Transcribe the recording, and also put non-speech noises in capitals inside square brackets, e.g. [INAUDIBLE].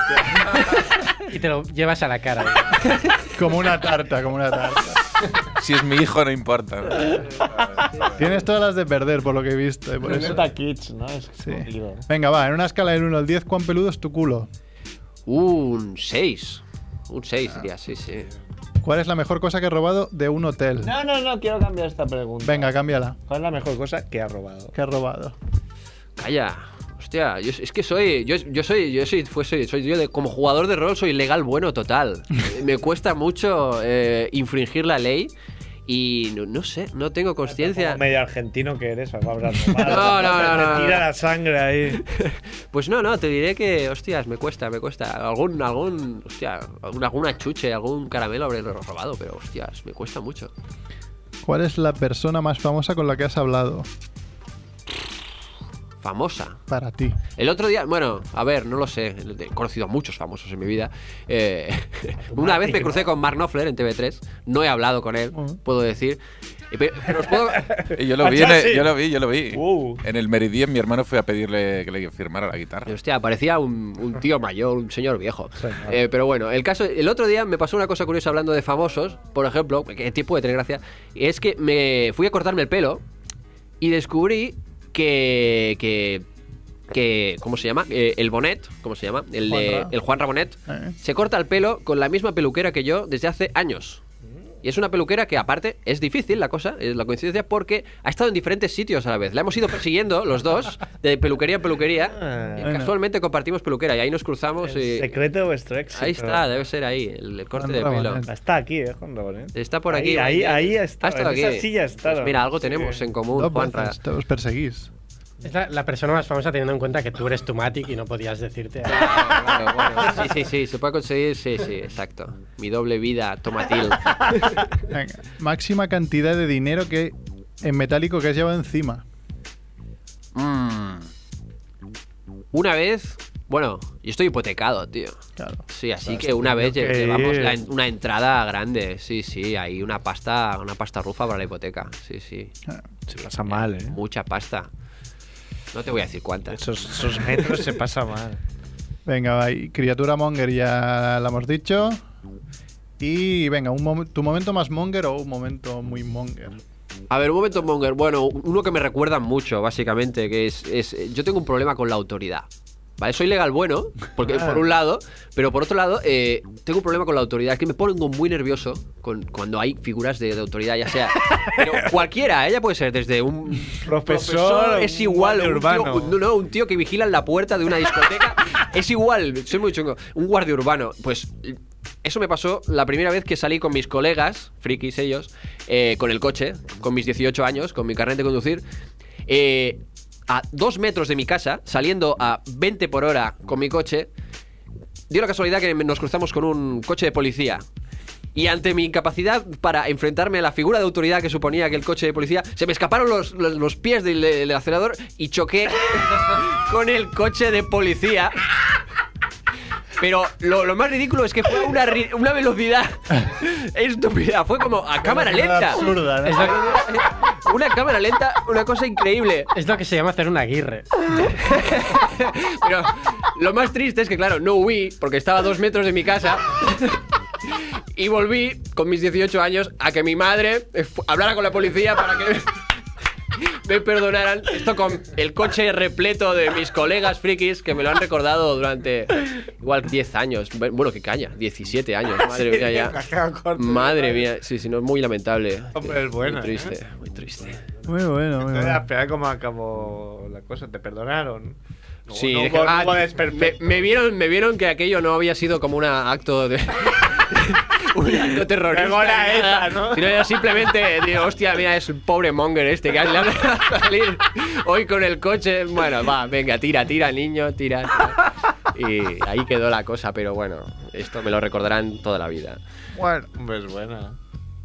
y te lo llevas a la cara. como una tarta, como una tarta. Si es mi hijo, no importa. Tienes todas las de perder, por lo que he visto. y por eso. Ruleta Kids, ¿no? Es complicado. Venga, va, en una escala del 1 al 10, ¿cuán peludo es tu culo? Un 6. Un 6, diría, sí, sí. ¿Cuál es la mejor cosa que he robado de un hotel? No, no, no, quiero cambiar esta pregunta. Venga, cámbiala. ¿Cuál es la mejor cosa que ha robado? ¿Qué has robado? Calla. Hostia, yo- es que soy. Yo, yo soy. Yo soy, fue- soy, soy- yo de- como jugador de rol soy legal bueno total. Eh, Me cuesta mucho eh, infringir la ley. Y no, no sé, no tengo Como conciencia. medio argentino que eres, vamos [LAUGHS] a robar. No, no, no, no, Te no. tira la sangre ahí. Pues no, no, te diré que, hostias, me cuesta, me cuesta. Algún, algún, hostia, algún, alguna chuche, algún caramelo habré robado, pero hostias, me cuesta mucho. ¿Cuál es la persona más famosa con la que has hablado? Famosa. Para ti. El otro día, bueno, a ver, no lo sé, he conocido a muchos famosos en mi vida. Eh, [LAUGHS] una vez me crucé con Mark Knopfler en TV3, no he hablado con él, puedo decir. Eh, Pero, pero os puedo... Y yo lo vi, en el- yo lo vi, yo lo vi. En el Meridian mi hermano fue a pedirle que le firmara la guitarra. Hostia, parecía un, un tío mayor, un señor viejo. Eh, pero bueno, el caso, el otro día me pasó una cosa curiosa hablando de famosos, por ejemplo, que tiempo puede tener gracia, es que me fui a cortarme el pelo y descubrí que, que, que ¿cómo se llama? Eh, el Bonet, ¿cómo se llama? El, Juan de- Ra. el Juan Rabonet, se corta el pelo con la misma peluquera que yo desde hace años. Y es una peluquera que aparte es difícil la cosa, es la coincidencia, porque ha estado en diferentes sitios a la vez. La hemos ido persiguiendo los dos, de peluquería en peluquería. Y bueno. casualmente compartimos peluquera y ahí nos cruzamos y... Secreto de vuestro éxito. Ahí está, debe ser ahí, el, el corte de pelo. Está aquí, eh, Juan Rabonet. Está por aquí. Ahí, ahí, Juan. ahí está, Ha estado en aquí. esa silla ha estado. Pues mira, algo Sí. tenemos en común, Dos Juanra. veces, te os perseguís. Es la, la persona más famosa teniendo en cuenta que tú eres tu Matic y no podías decirte. Claro, bueno, Sí, sí, sí, se puede conseguir, sí, sí, exacto. Mi doble vida, tomatil. Venga. Máxima cantidad de dinero que en metálico que has llevado encima. Mm. Una vez, bueno, yo estoy hipotecado, tío. Claro. Sí, así Estás que una vez lle- teniendo que llevamos ir. la en- una entrada grande, sí, sí, ahí una pasta, una pasta rufa para la hipoteca, sí, sí. Se pasa mal, eh. Mucha pasta. No te voy a decir cuántas. Esos, esos metros se pasa mal. Venga, va, y criatura monger ya la hemos dicho. Y venga, un mom- tu momento más monger o un momento muy monger. A ver, un momento, Monger. Bueno, uno que me recuerda mucho, básicamente, que es, es- yo tengo un problema con la autoridad. ¿Vale? Soy legal bueno, porque Ah. por un lado, pero por otro lado, eh, tengo un problema con la autoridad. Es que me pongo muy nervioso con, cuando hay figuras de, de autoridad, ya sea. Pero cualquiera, ella puede ser desde un Profesor, es igual. guardia Un tío, urbano. un- no, un tío que vigila en la puerta de una discoteca. es igual, soy muy chungo. Un guardia urbano. Pues eso me pasó la primera vez que salí con mis colegas, frikis ellos, eh, con el coche, con mis 18 años, con mi carnet de conducir. eh, a dos metros de mi casa, saliendo a 20 por hora con mi coche, dio la casualidad que nos cruzamos con un coche de policía. Y ante mi incapacidad para enfrentarme a la figura de autoridad que suponía aquel coche de policía, se me escaparon los, los- los pies del, del acelerador y choqué [LAUGHS] con el coche de policía. Pero lo, lo más ridículo es que fue a una, ri- una velocidad estúpida. Fue como a cámara lenta. Absurda, ¿no? Es lo, [LAUGHS] Una cámara lenta, una cosa increíble. [LAUGHS] es lo que se llama hacer una guirre. Pero lo más triste es que, claro, no huí porque estaba a dos metros de mi casa. Y volví con mis 18 años a que mi madre eh, fu- hablara con la policía para que me perdonaran. Esto con el coche repleto de mis colegas frikis que me lo han recordado durante igual 10 años. Bueno, que caña, 17 años. Madre mía, ya. Madre mía, sí, sí, no es muy lamentable. Hombre, es buena, Muy triste, ¿eh? muy triste. Muy bueno, Ah. muy bueno. Espera cómo acabó la cosa. Te perdonaron. No, Sí, no dije, hubo- no "Ah, hubo me, desperfecto". [LAUGHS] me vieron, me vieron que aquello no había sido como un acto de. un acto terrorista. Luego era ni nada, ETA, ¿no? Sino era simplemente, digo, hostia, mira, es un pobre monger este que [LAUGHS] le ha dejado salir hoy con el coche. Bueno, va, venga, tira, tira, niño, tira. tira. Y ahí quedó la cosa, pero bueno, esto me lo recordarán toda la vida. Bueno, Pues buena.